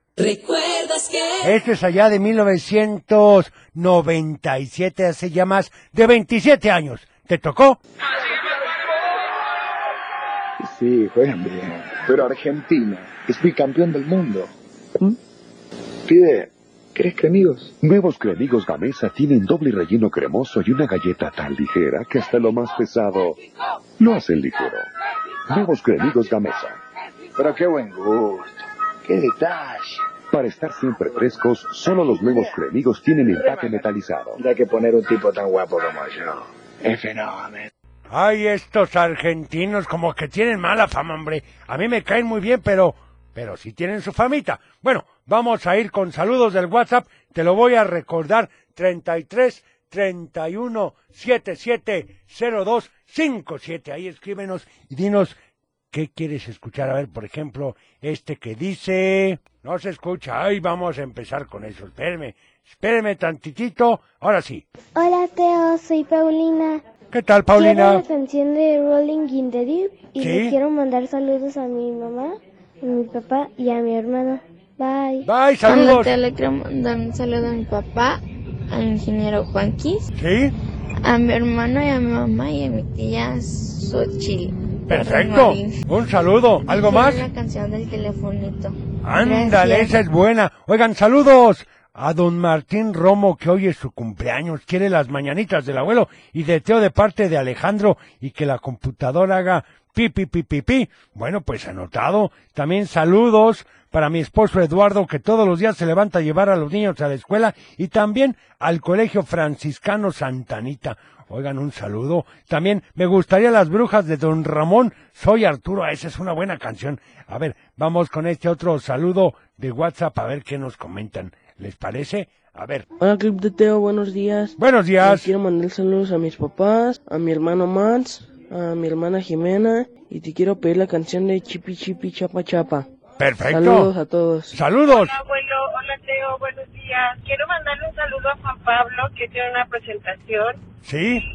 ¿Recuerdas que? Esto es allá de 1997, hace ya más de 27 años. ¿Te tocó? Sí, juegan bien. Pero Argentina es bicampeón del mundo. ¿Mm? Pide, ¿crees que amigos? Nuevos cremigos Gamesa tienen doble relleno cremoso y una galleta tan ligera que hasta lo más pesado lo hacen ligero. Nuevos cremigos Gamesa. Pero qué buen gusto. Qué detalle. Para estar siempre frescos, solo los nuevos cremigos tienen empaque metalizado. Da que poner un tipo tan guapo como yo. Es fenómeno. Ay, estos argentinos como que tienen mala fama, hombre. A mí me caen muy bien, pero... Pero sí tienen su famita. Bueno, vamos a ir con saludos del WhatsApp. Te lo voy a recordar. 33 31 77 02 57. Ahí escríbenos y dinos qué quieres escuchar. A ver, por ejemplo, este que dice... No se escucha. Ay, vamos a empezar con eso. Espéreme. Espéreme tantitito. Ahora sí. Hola Teo, soy Paulina. ¿Qué tal, Quiero Paulina? la canción de Rolling in the Deep y ¿Sí? le quiero mandar saludos a mi mamá, a mi papá y a mi hermano. Bye, Bye. Hola, saludos. te le quiero mandar un saludo a mi papá, al ingeniero Juanquis, ¿Sí? a mi hermano y a mi mamá y a mi tía Xochitl. Perfecto. Marín. Un saludo. ¿Algo Quiero más? La canción del telefonito. Ándale, esa Gracias. es buena. Oigan, saludos a don Martín Romo, que hoy es su cumpleaños. Quiere las mañanitas del abuelo y deseo de parte de Alejandro y que la computadora haga pi, pi, pi, pi, pi. Bueno, pues anotado. También saludos para mi esposo Eduardo, que todos los días se levanta a llevar a los niños a la escuela y también al colegio franciscano Santanita. Oigan, un saludo. También me gustaría las brujas de Don Ramón. Soy Arturo. Ah, Esa es una buena canción. A ver, vamos con este otro saludo de WhatsApp a ver qué nos comentan. ¿Les parece? A ver. Hola Club de Teo, buenos días. Buenos Eh, días. Quiero mandar saludos a mis papás, a mi hermano Mats, a mi hermana Jimena y te quiero pedir la canción de Chipi Chipi Chapa Chapa. Saludos Perfecto. a todos. Saludos. Abuelo, hola Teo, buenos días. Quiero mandarle un saludo a Juan Pablo, que tiene una presentación, Sí.